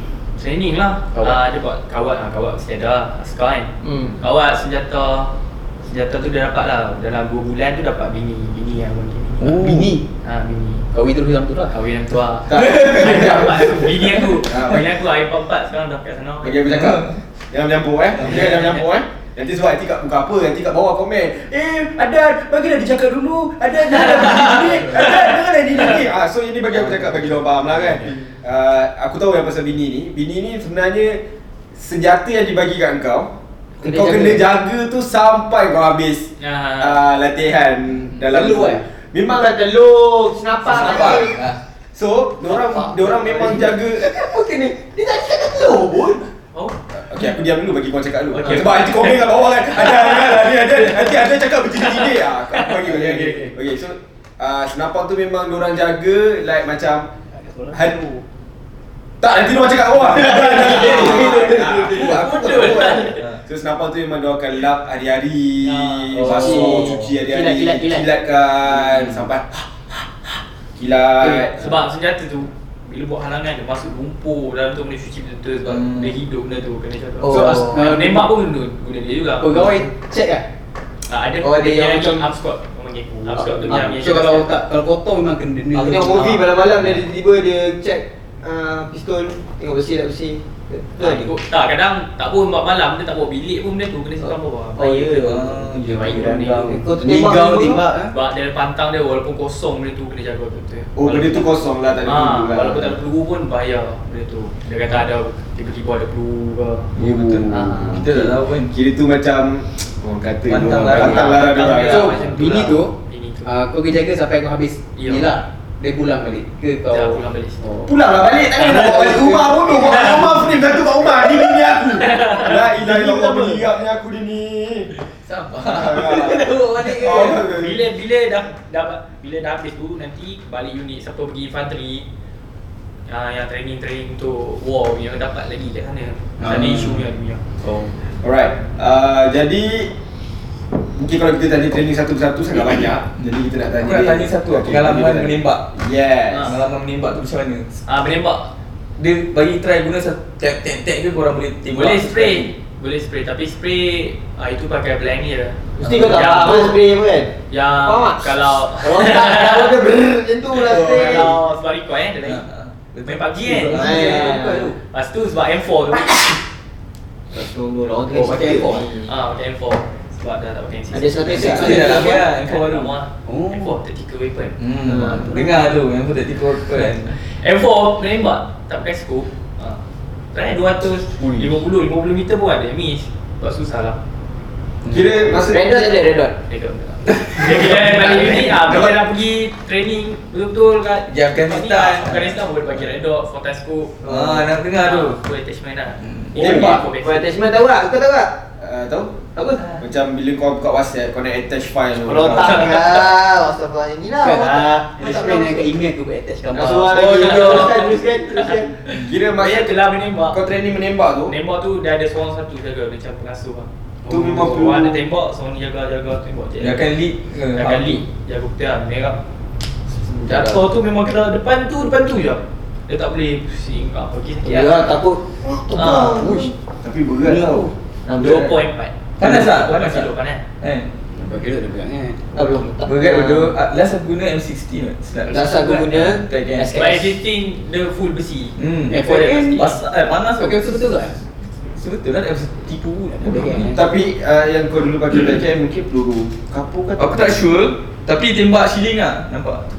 Training lah Kawat. Ah, Dia buat kawat lah Kawat mesti ada Askar kan Hmm. Kawat senjata Senjata tu dia dapat lah Dalam 2 bulan tu dapat bini Bini yang bagi bini Oh. Bini. Ha bini Kahwin terus dalam tu lah. Kahwin yang tua Tak. Dapat tu bini aku Ah. Bini aku air empat sekarang dah kat sana Bagi aku cakap, jangan menyampur eh. Jangan menyampur eh. Nanti sebab nanti kat muka apa, nanti kat bawah komen. Eh, Adan, bagilah dia cakap dulu. Adan, janganlah dia didik. Adan, janganlah dia didik. Ah, so ini bagi aku cakap, bagi diorang faham lah kan. Ah, aku tahu yang pasal bini ni. Bini ni sebenarnya senjata yang dibagi kat kau. Kena Kau kena jaga. Ya. jaga tu sampai kau habis Ah. ah, latihan dalam tu. Perlu, eh? Memang Memang dah telur Senapak Nampak? lagi. Ah. So, diorang diorang memang jaga Apa kena? Dia tak cakap telur pun Oh Okay, aku diam dulu bagi kau cakap dulu. Okey. Sebab nanti komen kat bawah kan. Ada ada ada ada nanti ada cakap begini-gini ah. Kau bagi bagi. Okey, Okay, okey. okay so uh, senapang tu memang diorang jaga like macam Hadu. Tak, nanti diorang cakap "Oh, kat bawah. Aku Ah, aku tak tahu. Ah. So senapang tu memang diorang akan lap hari-hari, Ah, basuh, oh. cuci hari-hari, Kilat, kilat, kilat. kilatkan sampai Eh, kilat. Hmm. sebab senjata tu bila buat halangan dia masuk lumpur dalam tu boleh cuci betul-betul sebab Hmm. dia hidup benda tu kena jaga. Oh. So as, uh, nembak pun guna, guna dia juga. Pegawai check lah Ah, ada Oh, ada yang yang macam macam- up squat. Orang panggil up squat tu Ah, yang yang So kalau tak kalau kotor memang kena denda Aku tengok Ah. movie malam-malam dia tiba-tiba dia check ah, pistol Tengok bersih tak Ah. bersih tak, Ah, ikut. tak kadang tak pun buat malam dia tak bawa bilik pun benda tu kena simpan bawah. Oh, ya ke? Dia main Dia ni. rendang. Kau tu tembak Nigau dulu. tembak eh. Sebab dia pantang dia walaupun kosong benda tu kena jaga betul. Oh, benda tu kosong lah tak ada Ah, peluru lah. walaupun tak ada peluru pun bahaya benda tu. Dia kata ada tiba-tiba ada peluru ke. Ya betul. Ah. Kita tak tahu kan. Kira tu macam orang kata Pantang orang- larang. pantang larang Pantang juga. larang. So, So macam tu bini lah. tu Bini tu. ah, kau kena jaga sampai kau habis Ya. ni lah Dia pulang balik ke kau Dia pulang balik situ. Oh. Pulanglah lah, balik takkan nak bawa balik rumah pun tu. Bawa balik rumah frame satu kat rumah ni bini aku. La ilaha illallah mengirapnya aku dia ni. Sabar Ah. Bawa balik ke Oh. bila bila dah dapat bila dah habis dulu nanti balik unit siapa pergi infanteri uh, yang training training untuk war yang dapat lagi kat sana. Tak ada Ah. isu yang dunia. Oh. Alright. Ah, jadi Mungkin kalau kita tanya training satu persatu sangat banyak Jadi kita nak tanya Aku nak tanya satu lah, Okay, pengalaman kita tanya. menembak. Yes Ah. Pengalaman menembak tu macam mana? Ah menembak Dia bagi try guna satu tap tap tap ke korang boleh tembak? boleh spray. Boleh spray tapi spray ah, itu pakai blank je. Ya, Mesti kau tak Yang- apa spray apa kan Yang Faham tak? kalau Orang tak nak benda brrrr macam tu lah spray kalau sebab record eh dia lain. Ah, ah. Main pagi kan. Ah, ya, ya, ya. Lepas tu sebab M4 tu. lah, Rasulullah orang Oh, pakai ekor. Ah, pakai M4 sebab dah tak pakai NC. Ada satu Dia esok dah lama lah, M4 baru. Oh. Oh. M4 tactical weapon. Hmm, Ah. dengar tu, yang tu tak tipu aku kan. M4 menembak tak pakai scope. Ah. Terakhir 250 50 meter pun ada miss. Sebab susah lah. Kira masa Red dot ada red dot Dia kena. Dia bila balik unit ah, bila dah pergi training betul-betul kat Di Afghanistan. Ni, ah, Afghanistan boleh bagi red dot, photo scope. kan Ah, nak dengar tu. Full attachment lah. Hmm. Ini Tembak. aku Kau basic. attachment tahu tak? Kau tahu tak? Ah, Tahu? Apa? Macam bila kau buka WhatsApp, kau nak attach file tu. Kalau tak lah Astagfirullah Ini lah Kan orang ah, tak- Dia tak spray dengan tahu. kat email aku buat attach gambar Oh, Rasulullah lagi ya. Teruskan teruskan teruskan Kira Masa masa tu lah menembak. kau training menembak tu, Menembak tu dia ada seorang satu jaga macam pengasuh lah. Tu memang perlu. Orang nak tembak, seorang ni jaga-jaga tembak je. Dia akan lead ke? Dah kali Jaga putih ah, Merah lah. Jatuh tu memang kena depan tu Depan tu je Dia tak boleh pusing kat apa gitu Ya takut Ah, Uish. tapi berat tau. Ah, Dua point empat Panas tak? Panas Panas tak? kilo panas Eh. Bagi dia pegang kan Ah, belum. Berat Ah. betul. Ah, Last aku guna M60 lah. Sedap. Last aku guna Tak kan. Sebab editing dia full besi Hmm. Eh, full dia Ha, besi Pas, eh, panas Kau aku. kira betul lah. tak? Sebetul lah, M60 tipu. Boleh kan? Tapi ah, yang kau dulu pakai backhand mungkin peluru kapur ke? Aku tak sure, tapi tembak shilling lah. Nampak?